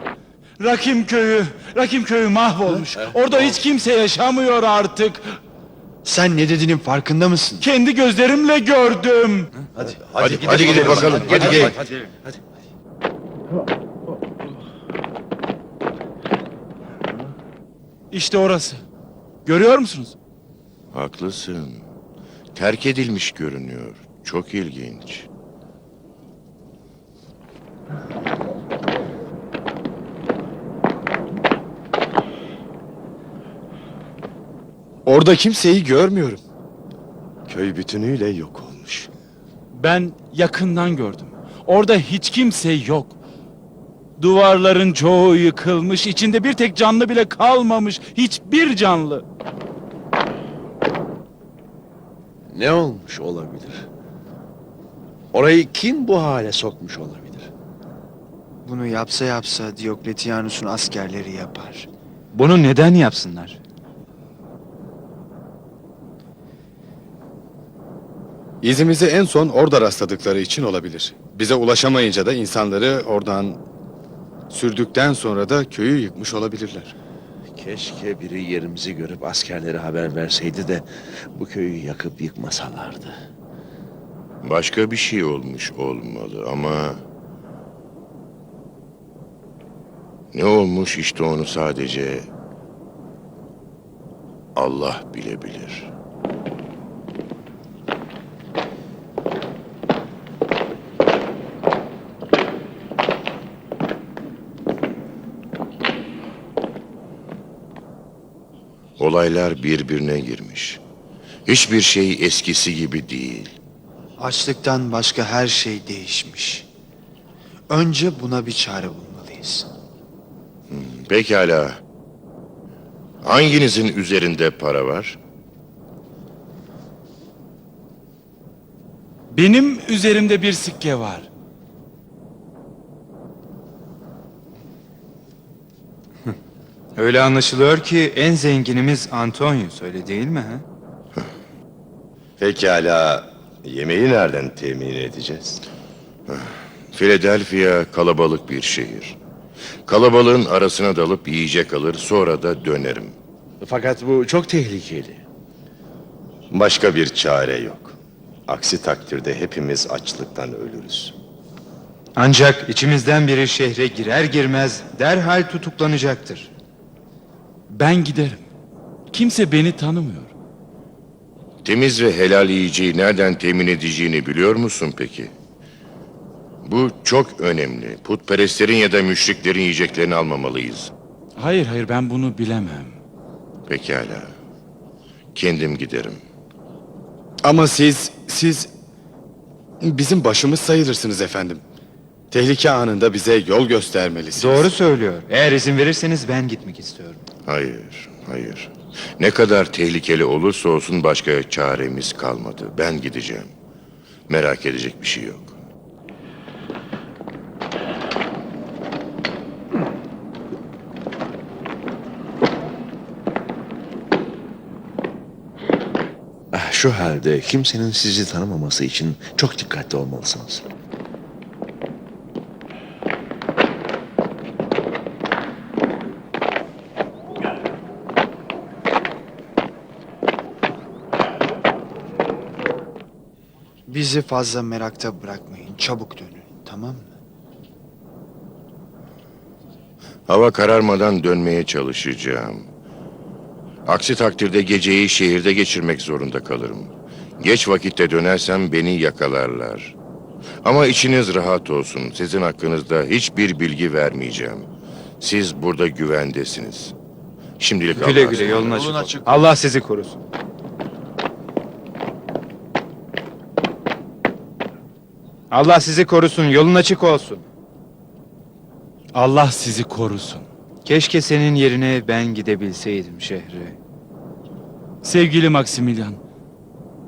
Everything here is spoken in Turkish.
Rakim köyü, Rakim köyü mahvolmuş. Orada hiç kimse yaşamıyor artık. Sen ne dediğinin farkında mısın? Kendi gözlerimle gördüm. Hadi, hadi, gidelim bakalım. Hadi, gel. İşte orası. Görüyor musunuz? Haklısın. Terk edilmiş görünüyor. Çok ilginç. Orada kimseyi görmüyorum. Köy bütünüyle yok olmuş. Ben yakından gördüm. Orada hiç kimse yok. Duvarların çoğu yıkılmış, içinde bir tek canlı bile kalmamış. Hiçbir canlı. Ne olmuş olabilir? Orayı kim bu hale sokmuş olabilir? Bunu yapsa yapsa Diokletianus'un askerleri yapar. Bunu neden yapsınlar? İzimizi en son orada rastladıkları için olabilir. Bize ulaşamayınca da insanları oradan sürdükten sonra da köyü yıkmış olabilirler. Keşke biri yerimizi görüp askerlere haber verseydi de bu köyü yakıp yıkmasalardı. Başka bir şey olmuş olmalı ama... Ne olmuş işte onu sadece... Allah bilebilir. Olaylar birbirine girmiş. Hiçbir şey eskisi gibi değil. Açlıktan başka her şey değişmiş. Önce buna bir çare bulmalıyız. Pekala. Hanginizin üzerinde para var? Benim üzerimde bir sikke var. Öyle anlaşılıyor ki en zenginimiz Antonius öyle değil mi? Ha? Pekala, yemeği nereden temin edeceğiz? Philadelphia kalabalık bir şehir. Kalabalığın arasına dalıp yiyecek alır sonra da dönerim. Fakat bu çok tehlikeli. Başka bir çare yok. Aksi takdirde hepimiz açlıktan ölürüz. Ancak içimizden biri şehre girer girmez derhal tutuklanacaktır. Ben giderim. Kimse beni tanımıyor. Temiz ve helal yiyeceği nereden temin edeceğini biliyor musun peki? Bu çok önemli. Putperestlerin ya da müşriklerin yiyeceklerini almamalıyız. Hayır hayır ben bunu bilemem. Pekala. Kendim giderim. Ama siz, siz bizim başımız sayılırsınız efendim. Tehlike anında bize yol göstermelisiniz. Doğru söylüyor. Eğer izin verirseniz ben gitmek istiyorum. Hayır, hayır. Ne kadar tehlikeli olursa olsun başka çaremiz kalmadı. Ben gideceğim. Merak edecek bir şey yok. Şu halde kimsenin sizi tanımaması için çok dikkatli olmalısınız. Bizi fazla merakta bırakmayın. Çabuk dönün. Tamam mı? Hava kararmadan dönmeye çalışacağım. Aksi takdirde geceyi şehirde geçirmek zorunda kalırım. Geç vakitte dönersem beni yakalarlar. Ama içiniz rahat olsun. Sizin hakkınızda hiçbir bilgi vermeyeceğim. Siz burada güvendesiniz. Şimdilik Güle Allah'a güle yolun ısmarladık. açık, Yolun olsun. açık Allah sizi korusun. Allah sizi korusun, yolun açık olsun. Allah sizi korusun. Keşke senin yerine ben gidebilseydim şehre. Sevgili Maximilian.